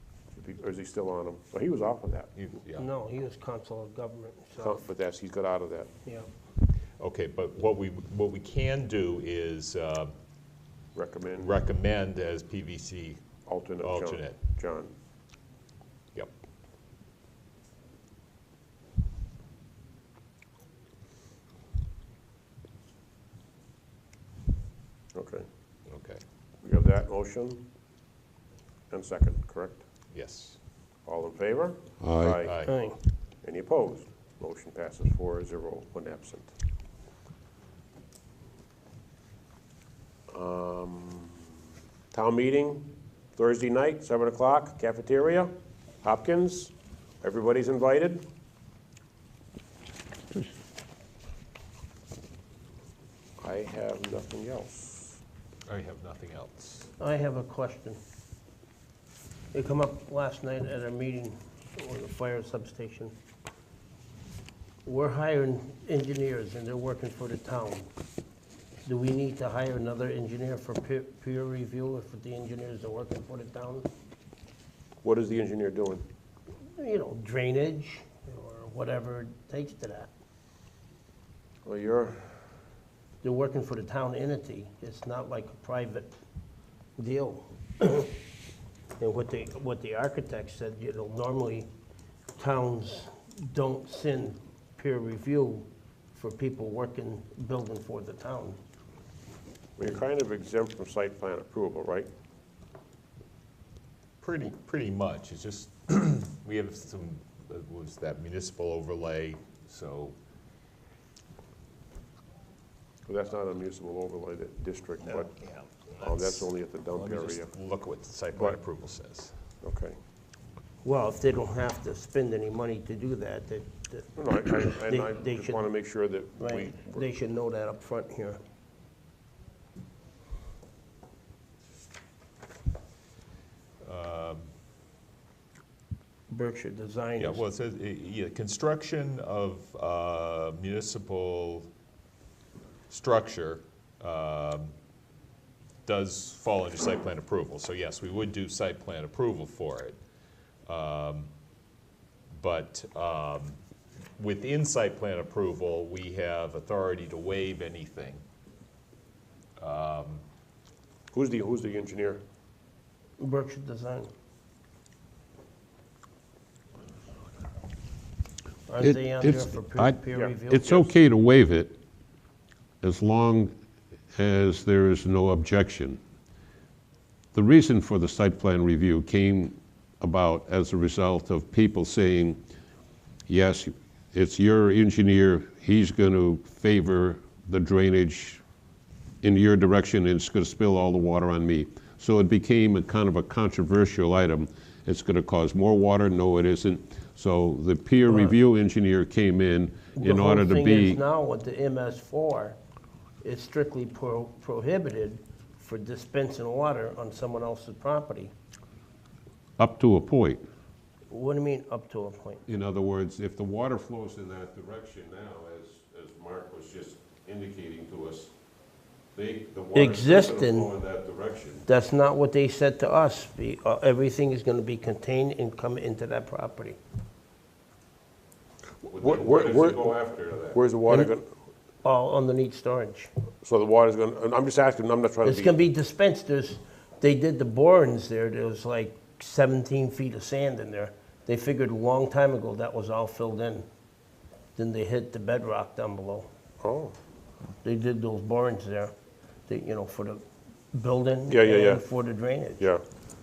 If he- Or is he still on them? Well, he was off of that, You- Yeah, No, he was council of government, so, but that's, he's got out of that, yeah. okay, but what we, what we can do is uh, recommend recommend as PVC, alternate John. Alternate. John, yep. okay. Okay, We have that motion and second, correct? yes. All in favor? Aye. Aye. Aye. Any opposed? Motion passes four zero, one absent. Um, Town meeting, Thursday night, seven o'clock, cafeteria, Hopkins, everybody's invited. I have nothing else. I have nothing else. I have a question. It come up last night at a meeting on the fire substation. We're hiring engineers and they're working for the town. Do we need to hire another engineer for peer, peer review if the engineers are working for the town? What is the engineer doing? You know, drainage or whatever it takes to that. Well, you're, They're working for the town entity. It's not like a private deal. And what the, what the architect said, you know, normally towns don't send peer review for people working, building for the town. well, you're kind of exempt from site plan approval, right? Pretty, pretty much, it's just, we have some, it was that municipal overlay, so, Well, that's not a municipal overlay that district, yeah. but, oh, that's only at the Let dump me just area. look what the site plan But- approval says. Okay. Well, if they don't have to spend any money to do that, that, that- No, no, I- I- And I They- they just should- want to make sure that we, right, they should know that up front here. Um, Berkshire Designers. Yeah, well, it says, uh, yeah, construction of uh, municipal structure um, does fall under site plan approval. So yes, we would do site plan approval for it. Um, But um, within site plan approval, we have authority to waive anything. who's the, who's the engineer? Berkshire Design. Aren't It- they out there it's- for I- peer- peer yeah, review? It's okay to waive it as long as there is no objection. The reason for the site plan review came about as a result of people saying, yes, it's your engineer, he's going to favor the drainage in your direction, and it's going to spill all the water on me. So it became a kind of a controversial item. It's going to cause more water, no it isn't. So the peer review engineer came in in order to The whole thing be, is now with the MS4 is strictly pro- prohibited for dispensing water on someone else's property. up to a point. What do you mean, up to a point? In other words, if the water flows in that direction now, as, as Mark was just indicating to us, they, the water is going to Existing. flow in that direction. That's not what they said to us. The- uh, Everything is going to be contained and come into that property. Would Where- they- where- What does where- it go after Uh, that? Where's the water going, All underneath storage. so the water's going, to I'm just asking, I'm not trying It's gonna to be, be dispensed, there's, they did the borings there, there was like seventeen feet of sand in there. They figured a long time ago that was all filled in. Then they hit the bedrock down below. oh, They did those borings there, they, you know, for the building. Yeah, yeah, yeah. And for the drainage. yeah.